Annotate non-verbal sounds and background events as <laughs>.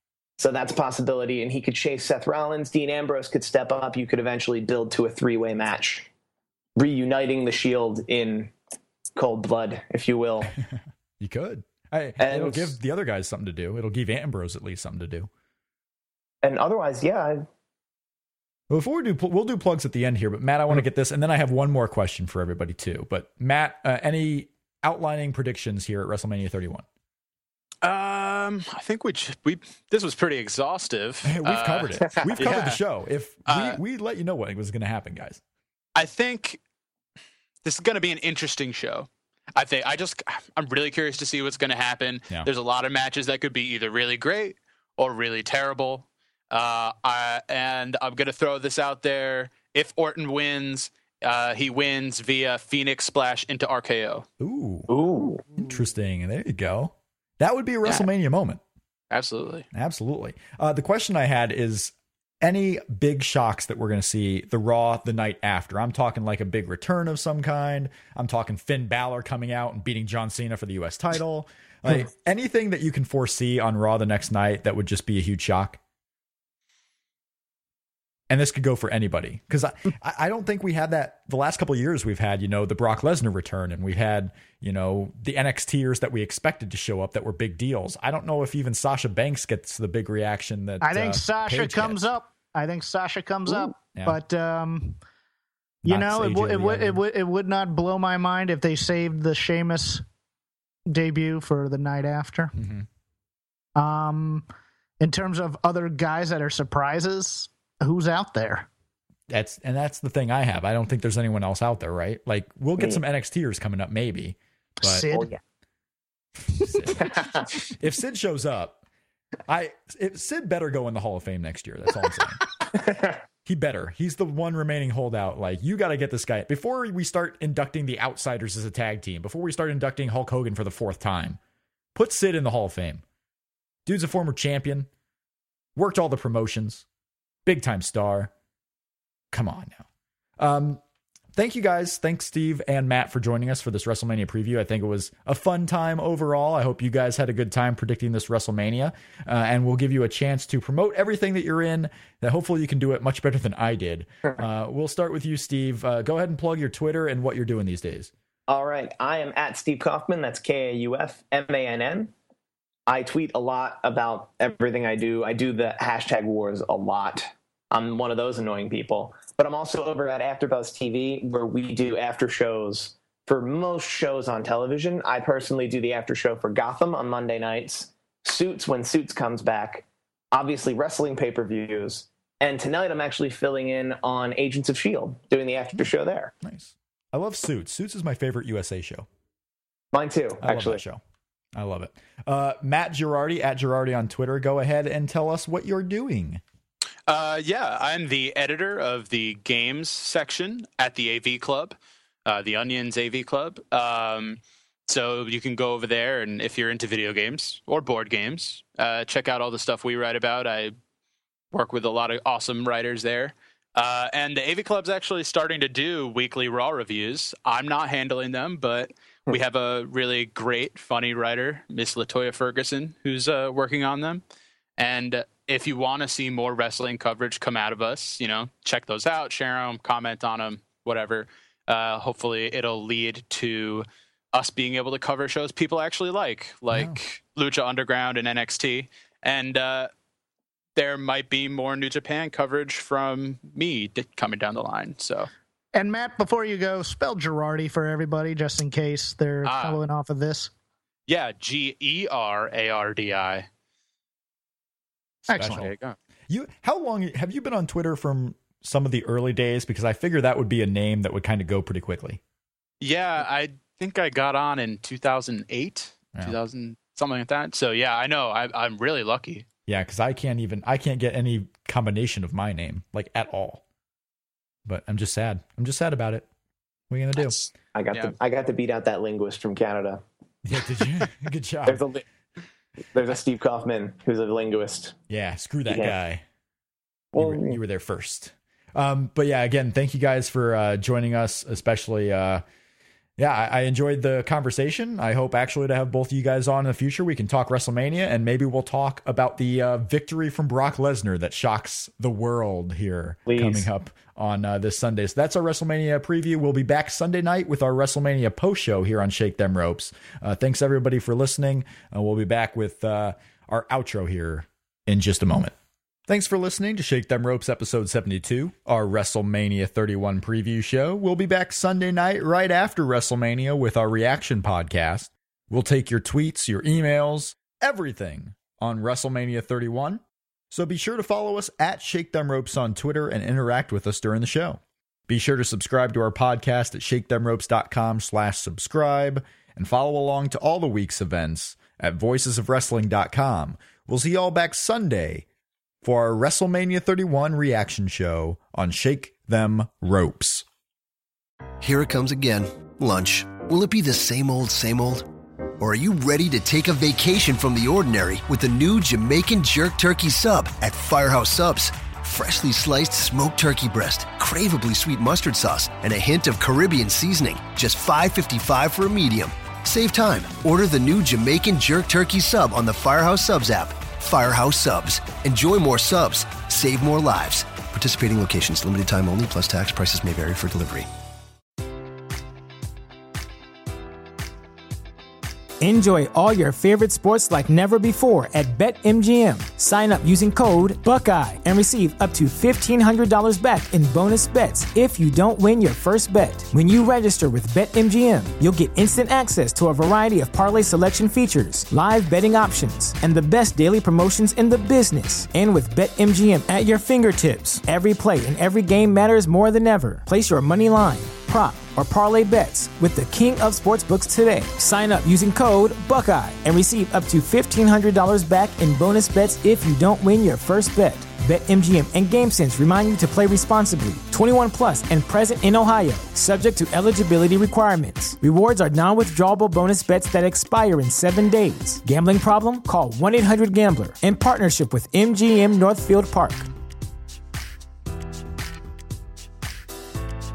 So that's a possibility. And he could chase Seth Rollins. Dean Ambrose could step up. You could eventually build to a three way match, reuniting the Shield in cold blood, if you will. <laughs> You could. I, And- it'll give the other guys something to do. It'll give Ambrose at least something to do. and otherwise, yeah, I- Well, before we do, pl- we'll do plugs at the end here. But Matt, I want to get this, and then I have one more question for everybody too. But Matt, uh, any outlining predictions here at WrestleMania 31? Um, I think we we this was pretty exhaustive. We've Uh, covered it. <laughs> We've covered yeah. the show. If Uh, we we let you know what was going to happen, guys. I think this is going to be an interesting show. I think I just I'm really curious to see what's going to happen. Yeah. There's a lot of matches that could be either really great or really terrible. Uh, I, and I'm going to throw this out there: if Orton wins, uh, he wins via Phoenix Splash into RKO. Ooh, ooh, interesting. There you go. That would be a WrestleMania moment. Absolutely. Absolutely. Uh, the question I had is any big shocks that we're going to see the Raw the night after? I'm talking like a big return of some kind. I'm talking Finn Balor coming out and beating John Cena for the U.S. title. Like anything that you can foresee on Raw the next night that would just be a huge shock. And this could go for anybody because I, I don't think we had that the last couple of years. We've had you know the Brock Lesnar return, and we've had you know the NXTers that we expected to show up that were big deals. I don't know if even Sasha Banks gets the big reaction that I think uh, Sasha Paige comes gets. up. I think Sasha comes up. Yeah. But um, you Knocks know, it, w- it, would it would it would not blow my mind if they saved the Sheamus debut for the night after. Mhm. Um, in terms of other guys that are surprises, who's out there? That's and that's the thing I have. I don't think there's anyone else out there, right? Like we'll get Me. some NXTers coming up, maybe. But Sid. oh yeah. Sid. if Sid shows up, I if Sid better go in the Hall of Fame next year. That's all I'm saying. <laughs> he better. He's the one remaining holdout. Like you got to get this guy before we start inducting the outsiders as a tag team. Before we start inducting Hulk Hogan for the fourth time, put Sid in the Hall of Fame. Dude's a former champion, worked all the promotions, big time star. Come on now. Um, thank you guys. Thanks, Steve and Matt, for joining us for this WrestleMania preview. I think it was a fun time overall. I hope you guys had a good time predicting this WrestleMania. Uh, and we'll give you a chance to promote everything that you're in. That hopefully you can do it much better than I did. Uh, we'll start with you, Steve. Uh, go ahead and plug your Twitter and what you're doing these days. All right. I am at Steve Kaufmann. That's K A U F M A N N. I tweet a lot about everything I do. I do the hashtag wars a lot. I'm one of those annoying people. But I'm also over at AfterBuzz TV, where we do after shows for most shows on television. I personally do the after show for Gotham on Monday nights, Suits when Suits comes back, obviously wrestling pay per views, and tonight I'm actually filling in on Agents of Shield, doing the after show there. Nice. I love Suits. Suits is my favorite USA show. Mine too, I actually. show. I love it. Uh, Matt Gerardi at Gerardi on Twitter. Go ahead and tell us what you're doing. Uh, yeah, I'm the editor of the games section at the AV Club, uh, the Onions AV Club. Um, so you can go over there, and if you're into video games or board games, uh, check out all the stuff we write about. I work with a lot of awesome writers there. Uh, and the AV Club's actually starting to do weekly Raw reviews. I'm not handling them, but we have a really great, funny writer, Miss Latoya Ferguson, who's uh, working on them. And if you want to see more wrestling coverage come out of us, you know, check those out, share them, comment on them, whatever. Uh, hopefully, it'll lead to us being able to cover shows people actually like, like Lucha Underground and NXT. And uh, there might be more New Japan coverage from me coming down the line. So, And Matt, before you go, spell Gerardi for everybody, just in case they're Ah. following off of this. yeah, G E R A R D I. Excellent. There you go. You how long have you been on Twitter from some of the early days? Because I figure that would be a name that would kind of go pretty quickly. Yeah, I think I got on in 2008, Yeah. 2000, something like that. So, yeah, I know. I, I'm really lucky. Yeah, because I can't even I can't get any combination of my name like at all. But I'm just sad. I'm just sad about it. What are you gonna do? That's- I got Yeah. to I got to beat out that linguist from Canada. Yeah, did you? <laughs> <laughs> Good job. There's a li- there's a Steve Kaufmann who's a linguist. Yeah, screw that Yeah. guy. You Well, were, you were there first. Um, but yeah, again, thank you guys for uh, joining us, especially. Uh, yeah, I, I enjoyed the conversation. I hope actually to have both of you guys on in the future. We can talk WrestleMania and maybe we'll talk about the uh, victory from Brock Lesnar that shocks the world here Please. coming up on uh, this Sunday. So that's our WrestleMania preview. We'll be back Sunday night with our WrestleMania post show here on Shake Them Ropes. Uh, thanks everybody for listening. Uh, we'll be back with uh, our outro here in just a moment. Thanks for listening to Shake Them Ropes episode 72, our WrestleMania 31 preview show. We'll be back Sunday night right after WrestleMania with our reaction podcast. We'll take your tweets, your emails, everything on WrestleMania 31. So be sure to follow us at Shake Them Ropes on Twitter and interact with us during the show. Be sure to subscribe to our podcast at shakethemropes.com slash subscribe and follow along to all the week's events at voicesofwrestling.com. We'll see you all back Sunday for our WrestleMania 31 reaction show on Shake Them Ropes. Here it comes again. Lunch. Will it be the same old, same old? Or are you ready to take a vacation from the ordinary with the new Jamaican Jerk Turkey Sub at Firehouse Subs? Freshly sliced smoked turkey breast, craveably sweet mustard sauce, and a hint of Caribbean seasoning. Just $5.55 for a medium. Save time. Order the new Jamaican Jerk Turkey Sub on the Firehouse Subs app. Firehouse Subs. Enjoy more subs. Save more lives. Participating locations, limited time only, plus tax prices may vary for delivery. Enjoy all your favorite sports like never before at BetMGM. Sign up using code Buckeye and receive up to $1,500 back in bonus bets if you don't win your first bet. When you register with BetMGM, you'll get instant access to a variety of parlay selection features, live betting options, and the best daily promotions in the business. And with BetMGM at your fingertips, every play and every game matters more than ever. Place your money line prop, or parlay bets with the king of sportsbooks today. Sign up using code Buckeye and receive up to $1,500 back in bonus bets if you don't win your first bet. BetMGM and GameSense remind you to play responsibly. 21 plus and present in Ohio, subject to eligibility requirements. Rewards are non withdrawable bonus bets that expire in seven days. Gambling problem? Call 1 800 Gambler in partnership with MGM Northfield Park.